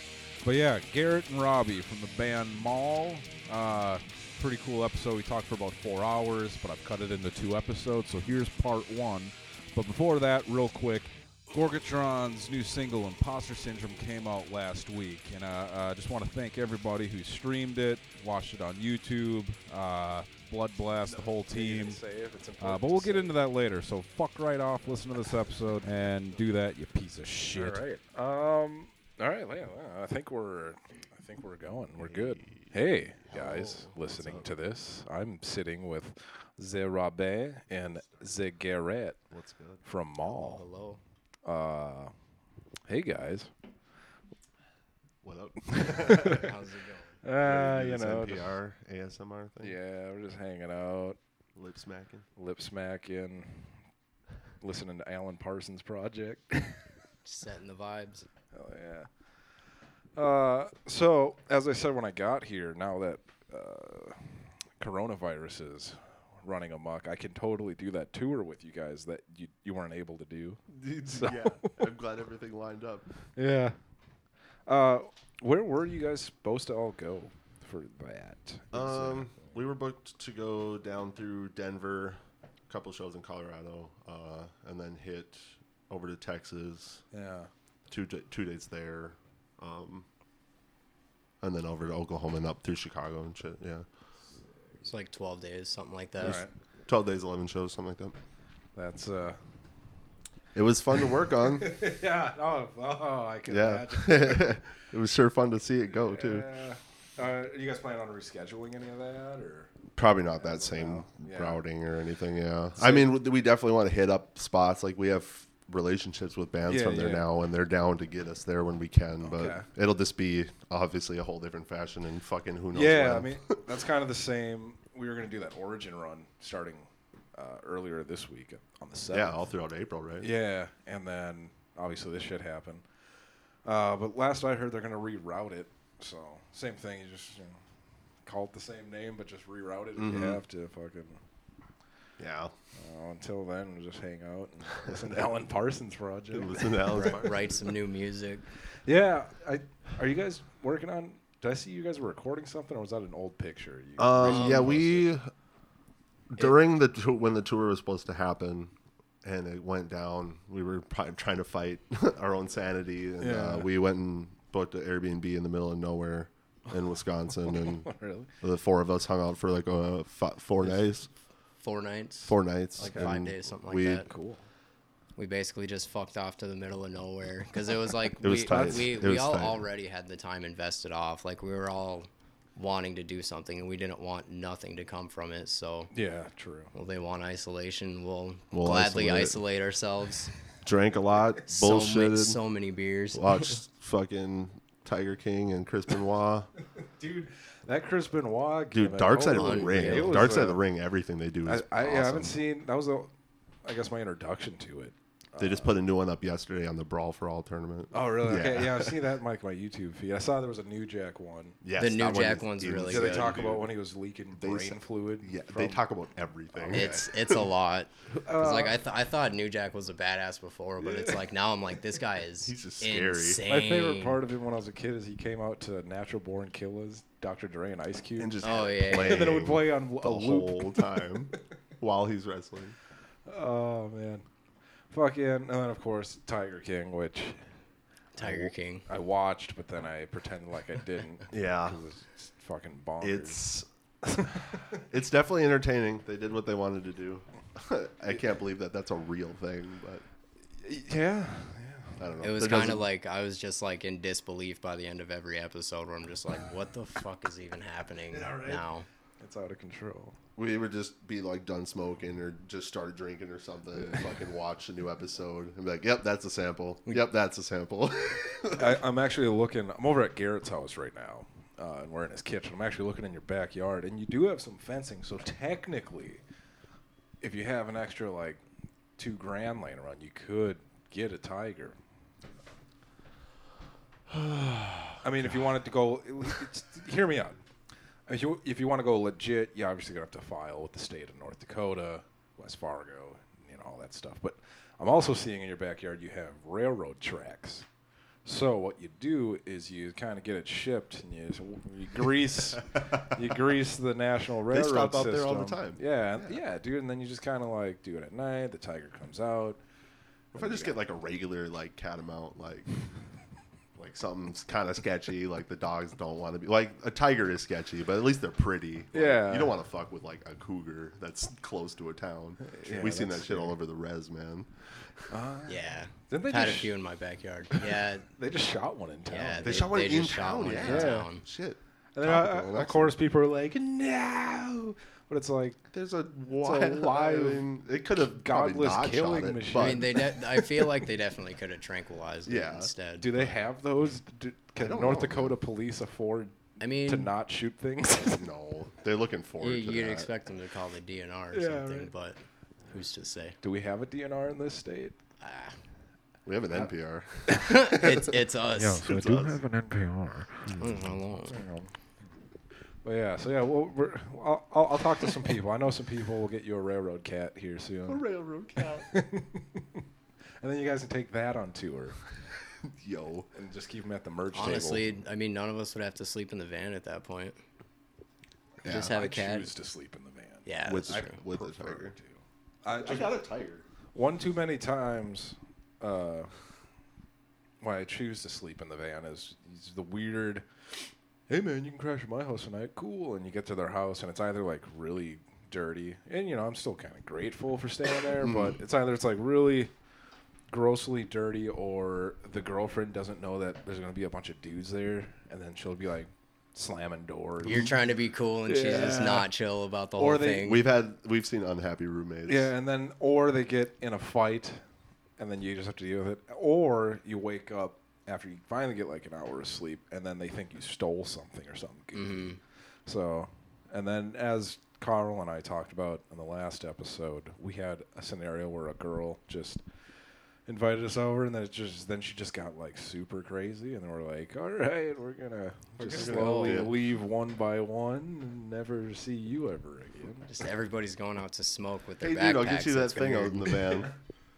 But yeah, Garrett and Robbie from the band Mall. Uh, pretty cool episode. We talked for about four hours, but I've cut it into two episodes. So here's part one. But before that, real quick, Gorgatron's new single "Imposter Syndrome" came out last week, and uh, I uh, just want to thank everybody who streamed it, watched it on YouTube, uh, Blood Blast, the whole team. Uh, but we'll get into that later. So fuck right off, listen to this episode, and do that, you piece of shit. All right. Um. All right. Yeah, I think we're. I think we're going. We're good. Hey guys, listening to this, I'm sitting with Ze Rabet and Ze Garrett What's good? from Mall. Hello. Uh, hey guys. What up? How's it going? Uh, you this know, just- NPR ASMR thing. yeah, we're just hanging out, Lip smacking. lip smacking, listening to Alan Parsons Project. Setting the vibes. Oh yeah. Uh, so as I said when I got here, now that uh, coronavirus is running amok, I can totally do that tour with you guys that you you weren't able to do. So- yeah, I'm glad everything lined up. Yeah. Uh, where were you guys supposed to all go for that? Um, we were booked to go down through Denver, a couple shows in Colorado, uh, and then hit over to Texas. yeah. Two da- two dates there, um, and then over to Oklahoma and up through Chicago and shit. Yeah, It's like 12 days, something like that. All right. twelve days, eleven shows, something like that. That's uh. It was fun to work on. yeah. Oh, oh, I can yeah, it was sure fun to see it go too. Uh, are you guys planning on rescheduling any of that, or? Probably not that same yeah. routing or anything. Yeah, I mean, we- we definitely want to hit up spots. Like we have relationships with bands Yeah, from there yeah. now, and they're down to get us there when we can. Okay. But it'll just be obviously a whole different fashion, and fucking who knows. Yeah, when. I mean that's kind of the same. We were going to do that Origin run starting uh, earlier this week on the seventh. yeah, all throughout April, right? Yeah, and then obviously this shit happened. Uh, but last I heard, they're going to reroute it. So same thing. You just you know, call it the same name, but just reroute it if you Mhm. have to. Fucking. Yeah. Uh, until then, we'll just hang out and listen to Alan Parsons Project. Listen to Alan's part. Write some new music. Yeah, I. Are you guys working on? Did I see you guys were recording something, or was that an old picture? You Um, yeah, posted? we during the tou- when the tour was supposed to happen, and it went down. We were pri- trying to fight our own sanity, and Yeah. uh, we went and booked an Airbnb in the middle of nowhere in Wisconsin, and really. the four of us hung out for like uh, fi- four days, Four nights. four nights, Like five days, something like we, that. Cool. We basically just fucked off to the middle of nowhere because it was like It was we, we, It we was all tight. already had the time invested off. Like we were all wanting to do something and we didn't want nothing to come from it. So, Yeah, true. well, they want isolation. We'll, We'll gladly isolate. isolate, ourselves. drank a lot, so, bullshitted, many, so many beers. watched fucking Tiger King and Chris Benoit. Dude, that Chris Benoit. Dude, gimmick, Dark Side of the Ring, it was, Dark Side of the Ring, everything they do I, is I, yeah, I haven't seen. That was, a, I guess, my introduction to it. They just put a new one up yesterday on the Brawl for All tournament. Oh, really? Yeah. Okay, yeah, I've seen that in like my YouTube feed. I saw there was a New Jack one. Yes, The New that one Jack one's insane, really Did they good. talk about when he was leaking They brain said- fluid? Yeah, they from- talk about everything. It's it's a lot. 'Cause, like Uh, I, th- I thought New Jack was a badass before, but it's like now I'm like this guy is He's just scary. insane. My favorite part of him when I was a kid is he came out to Natural Born Killers, Dr. Dre and Ice Cube, and just Oh, yeah, yeah. and then it would play on the a loop. whole time while he's wrestling. Oh man, fucking, and then of course Tiger King, which Tiger King. I watched, but then I pretended like I didn't. Yeah. 'cause it's fucking bonkers. It's it's definitely entertaining. They did what they wanted to do. I can't believe that that's a real thing, but yeah, I don't know. It was There kind of doesn't- like I was just like in disbelief by the end of every episode, where I'm just like, what the fuck is even happening right? now? It's out of control. we would just be like done smoking or just started drinking or something and fucking watch a new episode and be like, "Yep, that's a sample. Yep, that's a sample." I, I'm actually looking. I'm over at Garrett's house right now, uh, and we're in his kitchen. I'm actually looking in your backyard, and you do have some fencing. So technically, if you have an extra like two grand laying around, you could get a tiger. I mean, if you wanted to go, it's, hear me out. If you if you want to go legit, you obviously gonna have to file with the state of North Dakota. West Fargo, you know all that stuff. But I'm also seeing in your backyard you have railroad tracks. So what you do is you kind of get it shipped and you, you grease you grease the national railroad they stop out system. there all the time. Yeah, and- yeah, dude. And then you just kind of like do it at night. The tiger comes out. If I just get like a regular like catamount, like like something's kind of sketchy, like the dogs don't want to be like a tiger is sketchy, but at least they're pretty. Like, Yeah. you don't want to fuck with like a cougar that's close to a town. Yeah, We've seen that that's shit all over the res, man. Yeah. Didn't they Had a few in my backyard. Yeah. They just shot one in town. Yeah. They, shot one they in just shot town. one yeah. in town. Shit. And then, uh, Topical, of that's- course, people are like, "No," but it's like There's a a wild. live, I mean, it could have godless not killing shot it, machine. I mean, they. De- I feel like they definitely could have tranquilized it Yeah. instead. do they have those? Do, can North know, Dakota police afford I mean, to not shoot things? no, they're looking forward you, to you'd that. expect them to call the DNR or Yeah, something, right. but who's to say? do we have a DNR in this state? Ah, We have an NPR. it's it's us. we It's do us. have an NPR. Mm, how long? But yeah, so yeah, well, we're, I'll, I'll, I'll talk to some people. I know some people will get you a railroad cat here soon, A railroad cat. and then you guys can take that on tour Yo. and just keep them at the merch table. Honestly, I mean, none of us would have to sleep in the van at that point. Yeah, just have I a cat. choose to sleep in the van. Yeah, With that's the, true. with the tiger. to. I I got a tiger. one too many times uh, why I choose to sleep in the van is, is the weird. Hey man, you can crash at my house tonight. Cool, and you get to their house and it's either like really dirty, and you know I'm still kind of grateful for staying there, hmm. but it's either it's like really grossly dirty or the girlfriend doesn't know that there's gonna be a bunch of dudes there, and then she'll be like slamming doors. You're trying to be cool, and she's just Yeah. not chill about the Or whole they- thing. We've had we've seen unhappy roommates. Yeah, and then or they get in a fight, and then you just have to deal with it. Or you wake up after you finally get like an hour of sleep, and then they think you stole something or something. goofy. Mm-hmm. So, and then as Carl and I talked about in the last episode, we had a scenario where a girl just invited us over, and then it just then she just got like super crazy, and then we're like, all right, we're gonna just gonna slowly Yeah. leave one by one, and never see you ever again. just everybody's going out to smoke with their Hey, backpacks. dude, I'll get you that thing be out in the van.